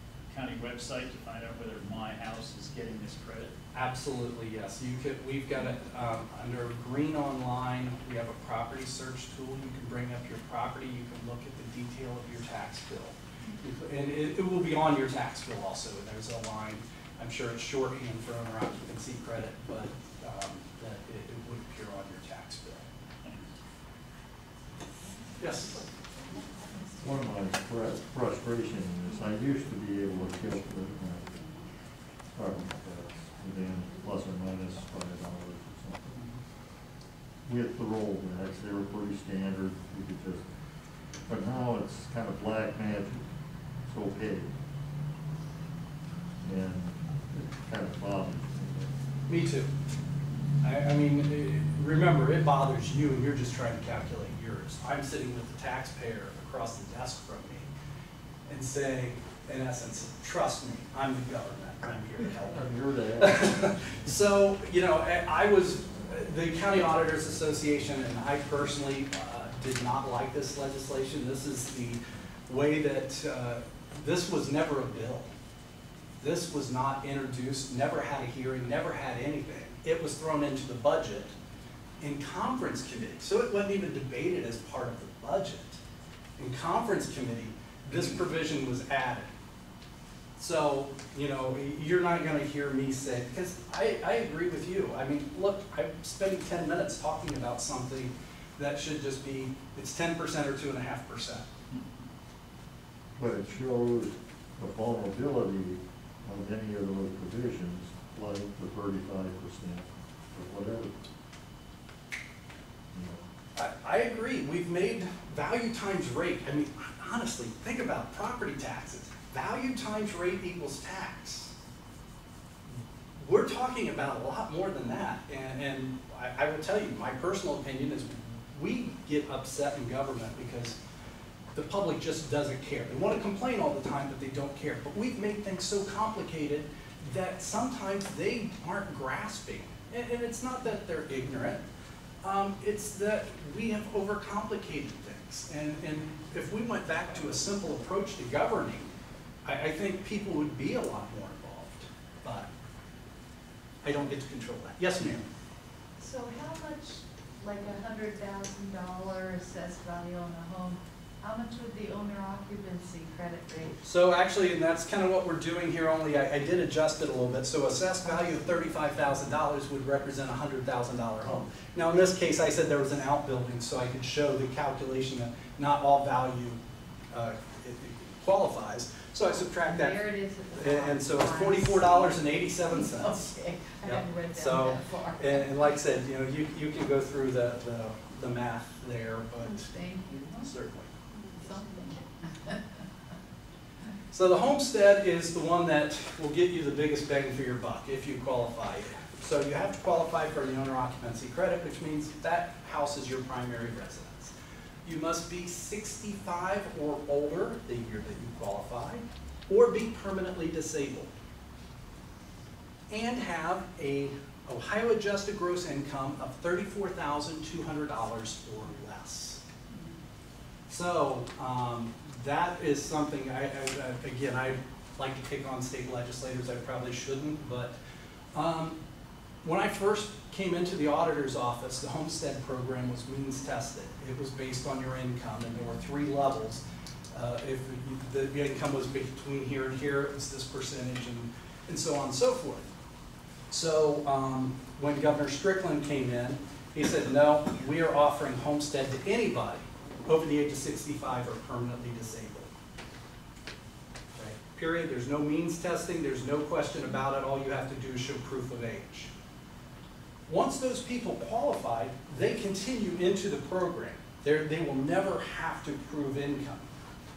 county website to find out whether my house is getting this credit? absolutely, yes. You could, we've got it, um, under Greene Online, we have a property search tool. You can bring up your property, you can look at the detail of your tax bill. And it, it will be on your tax bill also, and there's a line, I'm sure it's shorthand for owner occupancy credit, but, um, that it, it would appear on your tax bill. Yes? One of my frus- frustrations is I used to be able to calculate my property tax within plus or minus five dollars or something. With the rollbacks, they were pretty standard, you could just, but now it's kind of black magic, it's okay. And it kind of bothers me. Me too. I, I mean, remember, it bothers you and you're just trying to calculate yours. I'm sitting with the taxpayer across the desk from me and saying, in essence, trust me, I'm the government, I'm here to help. I'm here to ask. So, you know, I I was, the County Auditors Association and I personally uh, did not like this legislation. This is the way that, uh, this was never a bill. This was not introduced, never had a hearing, never had anything. It was thrown into the budget in conference committee, so it wasn't even debated as part of the budget. In conference committee, this provision was added. So, you know, you're not gonna hear me say, because I, I agree with you. I mean, look, I'm spending ten minutes talking about something that should just be, it's ten percent or two and a half percent. But it shows the vulnerability of any of those provisions, like the thirty-five percent or whatever. You know, I, I agree, we've made value times rate, I mean, honestly, think about property taxes. Value times rate equals tax. We're talking about a lot more than that, and, and I, I will tell you, my personal opinion is we get upset in government because the public just doesn't care. They want to complain all the time, but they don't care. But we've made things so complicated that sometimes they aren't grasping. And, and it's not that they're ignorant, um, it's that we have overcomplicated things. And, and if we went back to a simple approach to governing, I, I think people would be a lot more involved. But I don't get to control that. Yes, ma'am? So how much, like a hundred thousand dollar assessed value on a home, how much would the owner occupancy credit rate? So actually, and that's kind of what we're doing here, only I, I did adjust it a little bit. So assessed value of thirty-five thousand dollars would represent a hundred thousand dollar home. Now, in this case, I said there was an outbuilding, so I could show the calculation that not all value uh, it- it qualifies. So I subtract that, There it is and and so it's forty-four dollars and eighty-seven Okay, I Yep. hadn't read So, that far. And, and like I said, you know, you, you can go through the, the, the math there, but Thank you. certainly. Something. So the homestead is the one that will get you the biggest bang for your buck if you qualify. So you have to qualify for the owner occupancy credit, which means that house is your primary residence. You must be sixty-five or older the year that you qualify, or be permanently disabled. And have a Ohio adjusted gross income of thirty-four thousand two hundred dollars or less. So, um, that is something, I, I, again, I like to pick on state legislators, I probably shouldn't, but, um, when I first came into the auditor's office, the homestead program was means tested. It was based on your income, and there were three levels. Uh, if the income was between here and here, it was this percentage, and, and so on and so forth. So, um, when Governor Strickland came in, he said, no, we are offering homestead to anybody over the age of sixty-five are permanently disabled. Period, there's no means testing, there's no question about it, all you have to do is show proof of age. Once those people qualify, they continue into the program. They're, they will never have to prove income.